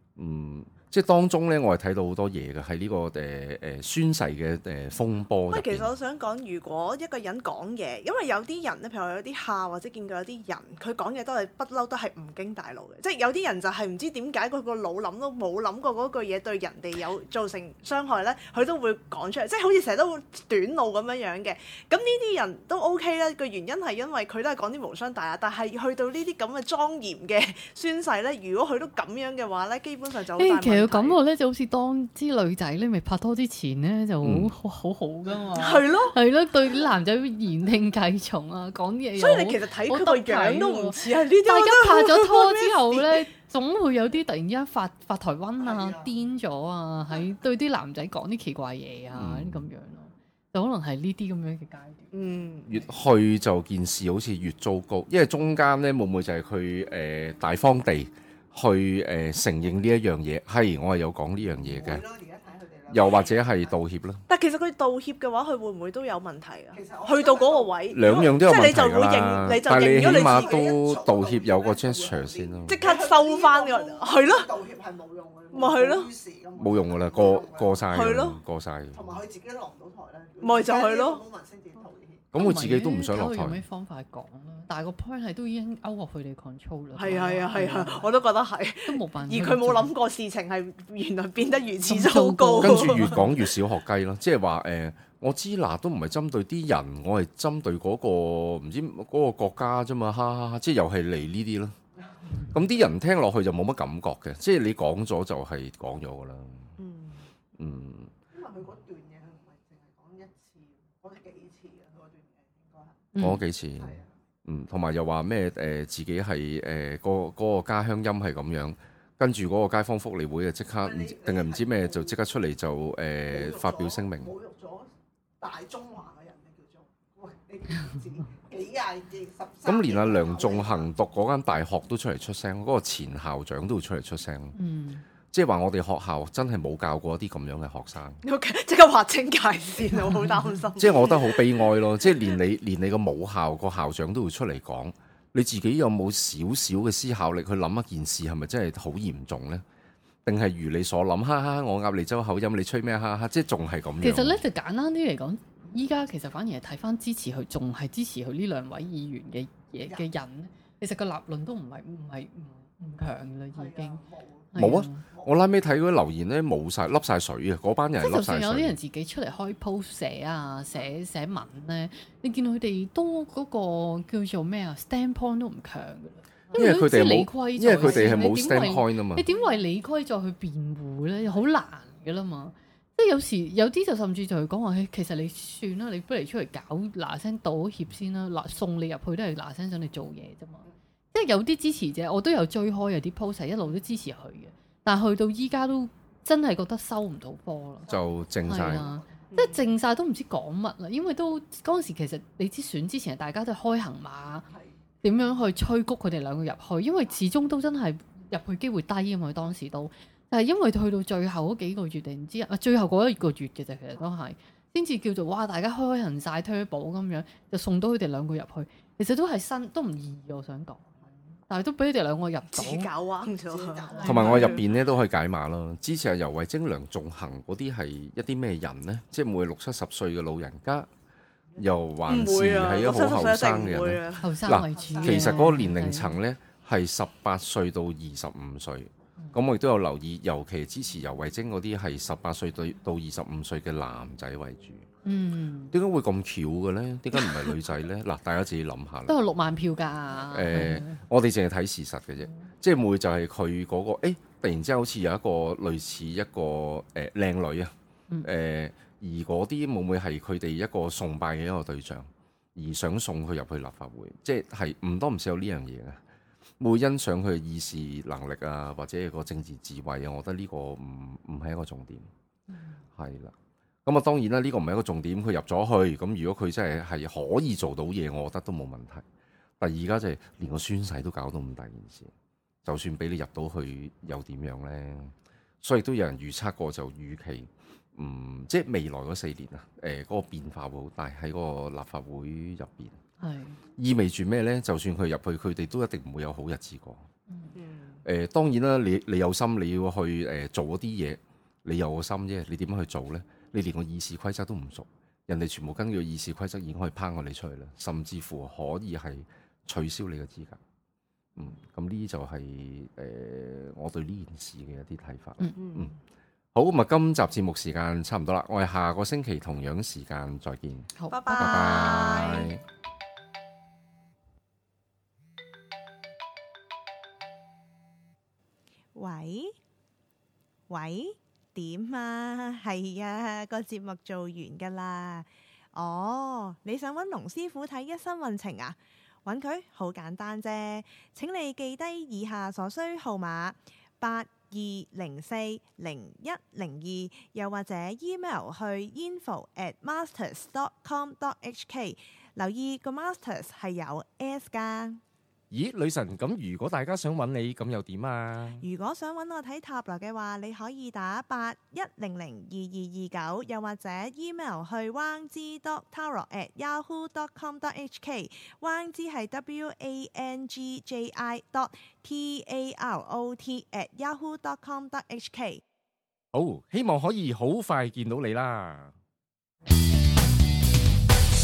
嗯，即係當中咧，我係睇到好多嘢嘅，喺呢、個誒誒、宣誓嘅誒、風波入喂，其實邊。我想講，如果一個人講嘢，因為有啲人咧，譬如我有啲客或者見過有啲人，佢講嘢都係不嬲都係唔經大腦嘅，即係有啲人就係唔知點解佢個腦諗都冇諗過嗰句嘢對人哋有造成傷害咧，佢都會講出嚟，即係好似成日都會短路咁樣樣嘅。咁呢啲人都 OK 啦，個原因係因為佢都係講啲無傷大雅，但係去到呢啲咁嘅莊嚴嘅宣誓咧，如果佢都咁樣嘅話咧，基本上就好大誒，問題。其實感覺咧就好似當啲女仔咧，咪拍拖之前咧就好嗯好好好噶嘛，係咯，係咯，對啲男仔言聽計從啊，講嘢又所以好你其實睇好佢得個體樣都喎唔似係呢啲。大我家拍都咗拖咩之後事咧，總會有啲突然之間發發台灣係啊啊、癲咗啊，喺對啲男仔講啲奇怪嘢啊嗯咁樣咯，就可能係呢啲咁樣嘅階段。嗯，越去就件事好似越糟糕，因為中間咧會唔會就係佢誒大方地去誒、承認呢一樣嘢，係我係有講呢樣嘢嘅，又或者係道歉啦。但其實佢道歉嘅話，佢會唔會都有問題啊？其實我去到嗰個位，兩樣都有即係問你題就㗎會啦認，你就但係認你咗起你碼自己都道歉有個 gesture 先咯，即刻收翻個係咯。道歉係冇用嘅，咪係咯，冇用噶啦，過過曬㗎係啦咯，過曬㗎啦。同埋佢自己落唔到台咧，咪就係咯，先至道歉。咁佢自己都唔想落睇佢用咩台，方法講啦？但係個 point 係都已經勾落佢哋 control 啦。係啊係啊係啊，我都覺得係。都冇辦而法。佢冇諗過事情係原來變得如此咁糟糕。糟糕跟 住越講越小學雞咯，即係話誒，我知嗱都唔係針對啲人，我係針對嗰、個唔知嗰、個國家啫嘛，哈哈哈！即係又係嚟呢啲咯。咁啲人聽落去就冇乜感覺嘅，即係你講咗就係講咗噶啦。嗯嗯，因為佢嗰段嘢佢唔係淨係講一次，講咗幾次嘅佢嗰段嘢講嗯咗幾次應該係。係啊。嗯，同埋又話咩誒自己係誒個嗰個家鄉音係咁樣，跟住嗰個街坊福利會啊即刻唔知定係唔知咩就即刻出嚟就誒、侮辱咗發表聲明。侮辱咗大中華嘅人咧叫做，喂你唔止幾廿幾十三咁連阿梁仲恒讀嗰間大學都出嚟出聲，嗰、個前校長都會出嚟出聲，嗯，即係話我哋學校真係冇教過一啲咁樣嘅學生，嗯，OK，即刻劃清界線，我好擔心。即係我覺得好悲哀咯。 即係連你連你個母校個校長都會出嚟講，你自己有冇少少嘅思考力去諗一件事係咪真係好嚴重呢？定係如你所諗，哈哈，我鴨脷洲口音，你吹咩哈哈？即係仲係咁樣。其實咧就簡單啲嚟講，依家其實反而係睇翻支持佢，仲係支持佢呢兩位議員嘅嘢嘅人咧，其實個立論都唔係唔係唔唔強啦，已係經啊。冇係冇啊我拉尾睇嗰啲留言咧，冇晒笠晒水嘅，嗰班人即係係就笠晒算有啲水人。自己出嚟開 post 寫啊、寫寫文咧，你見到佢哋都嗰個叫做咩啊 standpoint 都唔強嘅，因為佢哋都知冇理虧在先，因為佢哋係你冇點為 stand point 啊嘛你。點為理虧再去辯護咧？好難嘅啦嘛。即係有時有啲就甚至就係講話，唉其實你算啦，你不如出嚟搞嗱聲道歉先啦，嗱送你入去都係嗱聲想你做嘢啫嘛。即係有啲支持者，我都有追開有啲 post 係一路都支持佢嘅，但係去到依家都真係覺得收唔到波啦。就靜晒係。啊啦，即係靜晒都唔知講乜啦，因為都嗰陣時其實你知選之前，大家都開行馬，點樣去催谷佢哋兩個入去，因為始終都真係入去機會低啊嘛，當時都，但係因為去到最後嗰幾個月定唔知啊，最後嗰一個月嘅啫，其實都係先至叫做哇，大家開行晒 turbo 咁樣，就送到佢哋兩個入去，其實都係新都唔易嘅，我想講，但係都俾佢哋兩個入自到。己搞彎咗自己搞彎同埋我入邊咧都可以解碼咯。支持阿尤慧晶、梁仲恒嗰啲係一啲咩人呢？即係每六七十歲嘅老人家，又還是唔會啊，係一個六七好十後歲生一嘅定唔人會咧？啊。後生嗱為主嘅，其實嗰個年齡層呢係十八歲到二十五歲。咁我亦都有留意，尤其支持尤慧晶嗰啲係十八歲到到二十五歲嘅男仔為主。嗯，點解會咁巧嘅呢？點解唔係女仔呢？嗱，大家自己諗下啦。都有六萬票㗎。誒我哋淨係睇事實嘅啫，即係會就係佢嗰個、誒突然之間好似有一個類似一個誒靚、女啊，誒、嗯而嗰啲會唔會係佢哋一個崇拜嘅一個對象，而想送佢入去立法會，即係唔多唔少有呢樣嘢嘅，會欣賞佢嘅議事能力啊，或者個政治智慧啊，我覺得呢個唔唔係一個重點，係啦。咁啊，當然啦，呢、個唔係一個重點。佢入咗去，咁如果佢真係係可以做到嘢，我覺得都冇問題。但而家就係連個宣誓都搞到咁大件事，就算俾你入到去又點樣呢？所以都有人預測過，就預期嗯，即係未來嗰四年啊，誒、嗰、個變化會好大喺嗰個立法會入邊，係意味住咩呢？就算佢入去，佢哋都一定唔會有好日子過。嗯誒、誒、當然啦，你你有心你要去誒、做嗰啲嘢，你有個心啫，你點樣去做呢？你連個議事規則都唔熟，人哋全部根據議事規則已經可以拋我哋出去啦，甚至乎可以係取消你嘅資格。嗯，咁呢就係、誒、我對呢件事嘅一啲睇法。嗯嗯，好咁啊，今集節目時間差唔多啦，我哋下個星期同樣時間再見，好，拜拜拜。拜。喂喂，點啊？ 係啊，個節目做完噶啦。哦，你想揾龍師傅睇一生運程啊？揾佢好簡單啫。請你記低以下所需號碼八二零四零一零二，又或者 email 去 info at masters dot com dot hk。留意個 masters 係有 s 㗎。咦，女神，咁如果大家想揾你，咁又點啊？如果想揾我睇塔羅嘅話，你可以打八一零零二二二九，又或者 email 去 wang z dot tarot at yahoo dot com dot hk。wang z 係 w a n g j i dot t a r o t at yahoo dot com dot hk。好，希望可以好快見到你啦。